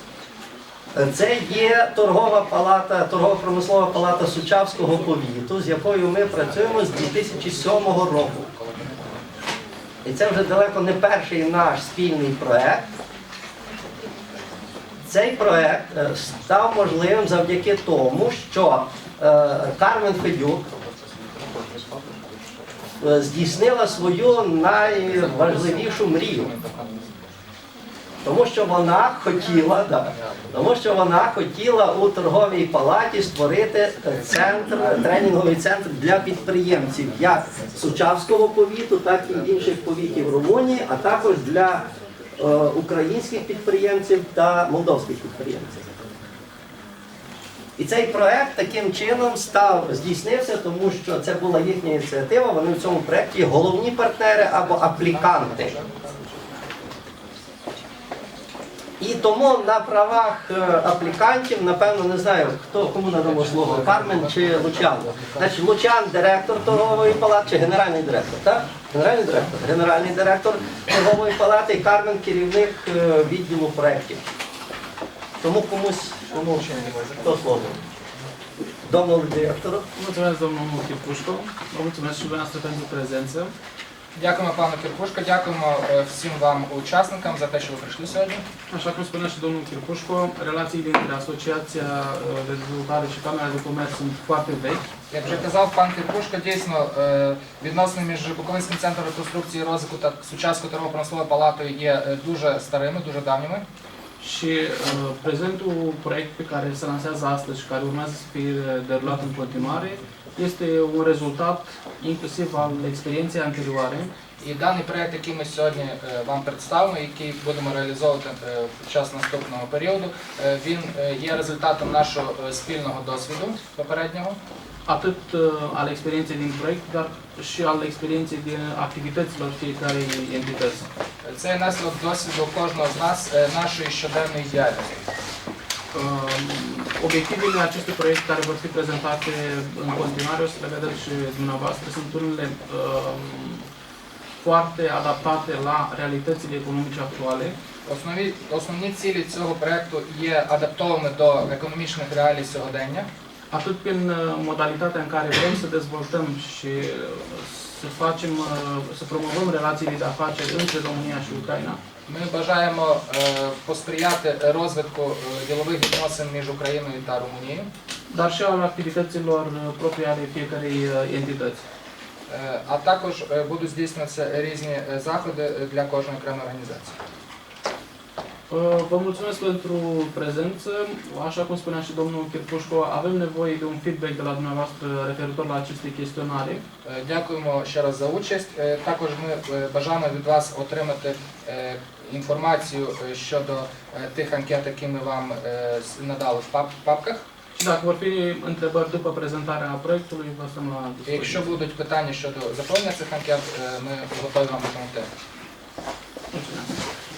Е, Це є торгова палата, торгово-промислова палата Сучавського повіту, з якою ми працюємо з 2007 року. І це вже далеко не перший наш спільний проект. Цей проект е, став можливим завдяки тому, що е, Кармен Федюк е, здійснила свою найважливішу мрію. Тому що вона хотіла, да, тому що вона хотіла у торговій палаті створити центр, тренінговий центр для підприємців як Сучавського повіту, так і інших повітів Румунії, а також для українських підприємців та молдовських підприємців. І цей проект таким чином став здійснився, тому що це була їхня ініціатива. Вони в цьому проекті головні партнери або апліканти. І тому на правах е, аплікантів, напевно, не знаю, хто кому надамо слово, Кармен чи Лучан. Значить, Лучан директор торгової палати чи генеральний директор, так? Генеральний директор. Генеральний директор торгової палати і Кармен керівник е, відділу проєктів. Тому комусь кому хто слово. Домнul директору. Mulțumesc domnul Chipușco, vă mulțumesc și dumneavoastră pentru prezență. Дякуємо пане Кіркушко, дякуємо е, всім вам учасникам за те, що ви прийшли сьогодні. Așa cum spunea și domnul Chipușco, relațiile între Asociația de Dezvoltare și Camera de Comerț sunt foarte vechi. Як вже казав пан Кіркушко, дійсно е, відносини між Буковинським центром реконструкції і розвитку та сучасною торгово-промисловою палатою є е, дуже старими, дуже давніми. Și uh, prezentul proiect pe care se lansează astăzi și care urmează să fie derulat în continuare este un rezultat inclusiv al experienței anterioare. І даний проект, який ми сьогодні вам представимо, який будемо реалізовувати під час наступного періоду, він є результатом нашого спільного досвіду попереднього. Atât uh, al experienței din proiect, dar și al experienței din activităților fiecarei entități. Це наслідок досвіду кожного з нас е, нашої щоденної діяльності. Um, Obiectivele acestui proiect care vor fi prezentate în continuare, o să le vedeți și dumneavoastră, sunt unele um, foarte adaptate la realitățile economice actuale. Основні, основні цілі цього проекту є адаптованими до економічних реалій сьогодення. Atât prin uh, modalitatea în care vrem să dezvoltăm și uh, să facem, uh, să promovăm relațiile de afaceri între România și Ucraina, Ми бажаємо е, посприяти розвитку е, ділових відносин між Україною та Румунією, dar și al activităților uh, proprii ale fiecărei uh, entități. е, а також е, будуть здійснюватися різні е, заходи для кожної окремої організації. Uh, Vă mulțumesc pentru prezență. Așa cum spunea și domnul Chirpușco, avem nevoie de un feedback de la dumneavoastră referitor la aceste chestionare. Е, Дякуємо ще раз за участь. Е, Також ми е, бажаємо від вас отримати е, інформацію е, щодо е, тих анкет, які ми вам е, надали в пап- папках. Și dacă vor fi întrebări după prezentarea proiectului, vă stăm la І Якщо будуть питання щодо заповнення цих анкет, е, ми готові вам допомогти. Mulțumesc.